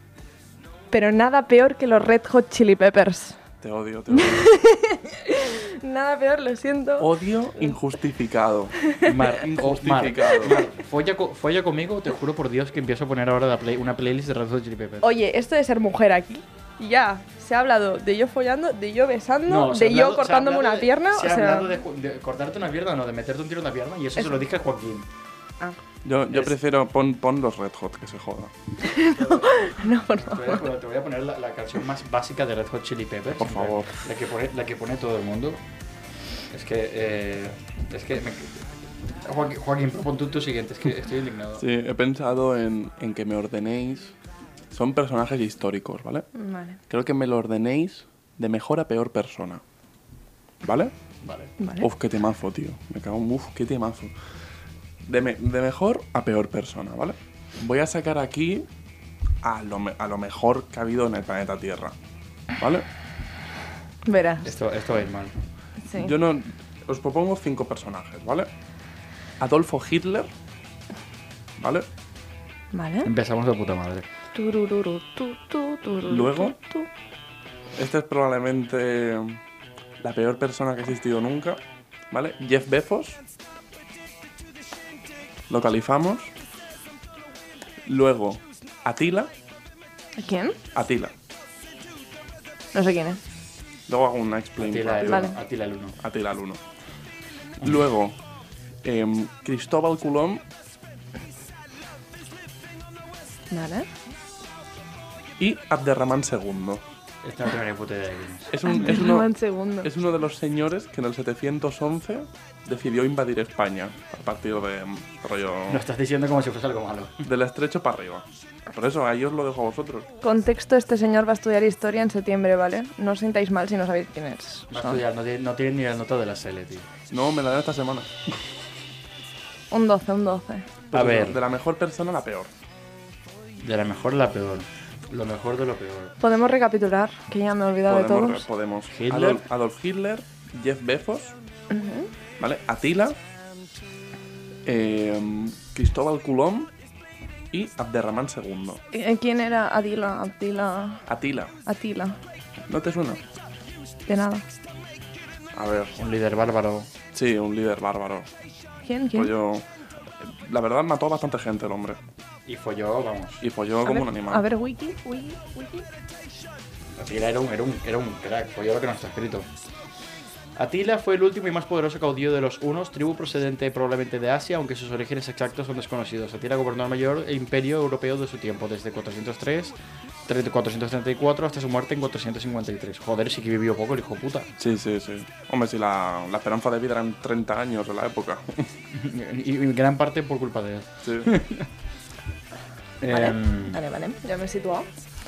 Pero nada peor que los Red Hot Chili Peppers. Te odio, te odio. Nada peor, lo siento. Odio injustificado. Mar, o- Mar, Injustificado. Mar, folla, co- folla conmigo, te juro por Dios que empiezo a poner ahora la play- una playlist de Red Hot Chili Peppers. Oye, esto de ser mujer aquí, ya, se ha hablado de yo follando, de yo besando, se ha de hablado- yo se ha cortándome hablado una de- pierna, Se o ha sea... hablado de, ju- de cortarte una pierna, no, de meterte un tiro en la pierna. Y eso Eso. se lo dije a Joaquín. Ah, Yo, yo Es- prefiero pon, pon los Red Hot, que se joda. no, por Te favor. voy a, te voy a poner la, la canción más básica de Red Hot Chili Peppers. Por favor. La que pone, la que pone todo el mundo. Es que. eh, es que. me- Joaquín, Joaquín, propon tú tu siguiente. Es que estoy indignado. Sí, he pensado en, en que me ordenéis. Son personajes históricos, ¿vale? Vale, Creo que me lo ordenéis de mejor a peor persona. ¿Vale? Vale. vale. Uf, qué temazo, tío. Me cago en... Uf, qué temazo. De, me- de mejor a peor persona, ¿vale? Voy a sacar aquí a lo, me- a lo mejor que ha habido en el planeta Tierra. ¿Vale? Verás, Esto, esto va a ir mal. sí. Yo no... Os propongo cinco personajes, ¿vale? Adolfo Hitler, ¿vale? Vale. Empezamos de puta madre. Turururu, tu, tu, tururu, Luego. tu, tu. Este es probablemente la peor persona que ha existido nunca, ¿vale? Jeff Bezos. Localizamos. Luego, Atila. ¿A ¿Quién? Atila. No sé quién es. Luego hago una explain. Atila el rápido. uno, Vale. Atila el uno. Atila el uno. Luego, em, Cristóbal Colón. Vale. Y Abderramán II. Este no tengo ni puta idea de quién es. Es, un- es No, uno, en segundo. es uno de los señores que en el 711 decidió invadir España a partir de em, rollo... Lo estás diciendo como si fuese algo malo. Del estrecho para arriba. Por eso, ahí os lo dejo a vosotros. Contexto, este señor va a estudiar historia en septiembre, ¿vale? No os sintáis mal si no sabéis quién es. Va a estudiar, no, tiene- no tiene ni la nota de la SELE, tío. No, me la dan esta semana. Un 12, un 12. Pero ver. De la mejor persona a la peor. De la mejor a la peor. Lo mejor de lo peor. Podemos recapitular, que ya me he olvidado de podemos, todos. podemos. Hitler. Adolf, Adolf Hitler, Jeff Bezos, ¿vale? Atila, eh, Cristóbal Colón y Abderramán II. Eh, ¿Quién era Adila? Adila. Atila, Atila. ¿no te suena? De nada. A ver, Un líder bárbaro. sí, un líder bárbaro. ¿Quién? ¿Quién? Folló, la verdad mató a bastante gente el hombre. Y folló, vamos. Y folló a, como ver, un animal. a ver, wiki, wiki, wiki. Atila era un, era un, era un crack, folló lo que no está escrito. Atila fue el último y más poderoso caudillo de los Hunos, tribu procedente probablemente de Asia, aunque sus orígenes exactos son desconocidos. Atila gobernó el mayor imperio europeo de su tiempo, desde 403, 30 434 hasta su muerte en 453. Joder, sí que vivió poco el hijo puta. Sí, sí, sí. Hombre, si la, la esperanza de vida eran 30 años en la época. Y, y gran parte por culpa de él. Sí. Vale, Em, vale, vale. Ya me he situado.